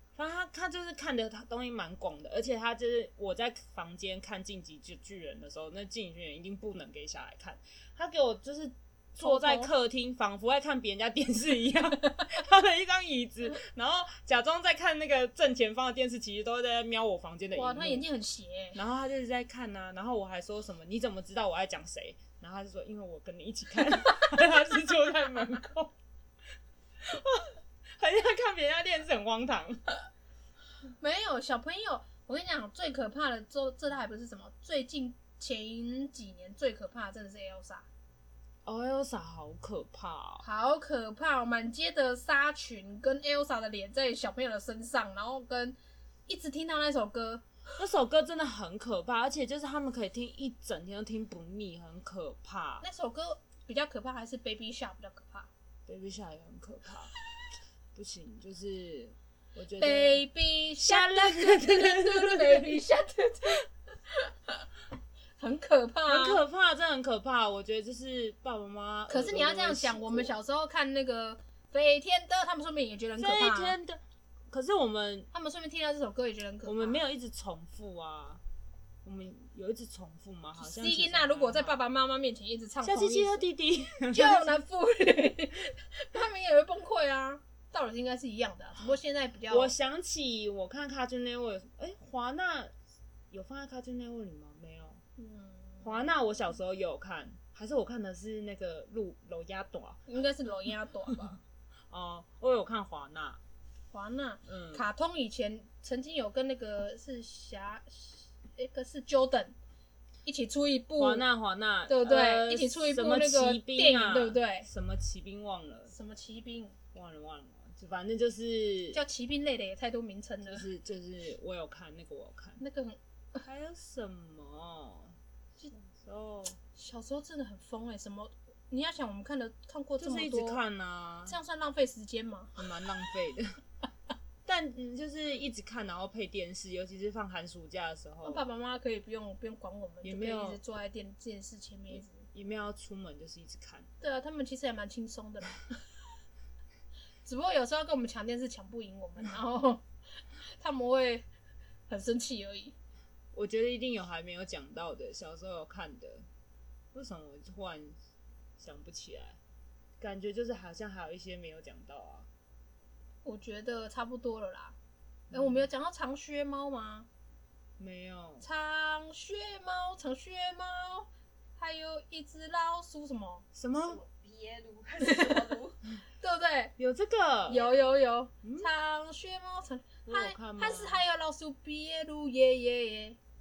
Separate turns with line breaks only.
反正他他就是看的他东西蛮广的，而且他就是我在房间看《进击巨巨人》的时候，那《进击巨人》一定不能给小孩看，他给我就是坐在客厅，仿佛在看别人家电视一 样，他的一张椅子，然后假装在看那个正前方的电视，其实都在瞄我房间的
哇，
荧幕
他眼睛很斜欸，
然后他就一直在看呐、然后我还说什么你怎么知道我在讲谁？然后他就说因为我跟你一起看，他是坐在门口，哇很像看别人家电视很荒唐。
没有小朋友，我跟你讲，最可怕的这这他还不是什么，最近前几年最可怕的真的是 Elsa，
哦，Elsa 好可怕、哦！
好可怕、哦，满街的纱裙跟 Elsa 的脸在小朋友的身上，然后跟一直听到那首歌，
那首歌真的很可怕，而且就是他们可以听一整天都听不腻，很可怕。
那首歌比较可怕还是 Baby Shark 比较可怕
Baby Shark 也很可怕，不行，就是我觉得
？Baby Shark。
Shark
很可怕、啊，
很可怕，真的很可怕。我觉得就是爸爸妈妈。
可是你要这样想，我们小时候看那个《飞天的》，他们说不定也觉得很可
这一
怕、啊。
天的，可是我们
他们顺便听到这首歌也觉得很可怕。
我们没
有。
有一直重复啊，我们有一直重复吗？好像
C
其实啊
音娜如果在
还好
爸爸妈妈面前一直唱
小鸡
同一
鸡和
首，
弟弟，
救男妇女，他们也会崩溃啊。道理应该是一样的啊、只不过现在比较
我想起我看 Cartoon Network，哎、华纳有放在 Cartoon Network 里吗？没有。
嗯，
华纳我小时候也有看，还是我看的是那个路楼鸭短
应该是龙鸭短 吧。
哦，我有看华纳，
华纳
嗯，
卡通以前曾经有跟那个是侠，那个是 Jordan 一起出一部
华纳华纳，
对不对
呃
一起出一
什
部
么
那个
骑兵
电影
啊
对不对
什么骑兵忘了，
什么骑兵，
忘了忘了，就反正就是
叫骑兵类的也太多名称
就
了。
是就是我有看那个我有看，
那个很
还有什么？哦，
小时候真的很疯哎、什么？你要想我们看的看过这
就
么
是一直
多，
看啊，
这样算浪费时间吗？
还蛮浪费的。 但嗯就是一直看，然后配电视，尤其是放寒暑假的时
那
候，
爸爸妈妈可以不用不用管我们，
哦也
就
没
可以
有
一直坐在电电视前面一直。
也没有要出门，就是一直看。
对啊，他们其实也蛮轻松的啦， 只不过有时候跟我们抢电视抢不赢我们，然后 他们会很生气而已。
我觉得一定有还没有讲到的，小时候有看的，为什么我突然想不起来？感觉就是好像还有一些没有讲到啊。
我觉得差不多了啦。哎、我们有讲到长靴猫吗？
没有，
长靴猫，长靴猫，还有一只老鼠，什么？
什
什
么
么别撸还是什么撸？
对不对？
有这个？
有有有
嗯，
长靴猫长，
我有
还
看吗
还是还有老鼠鳖撸耶耶耶，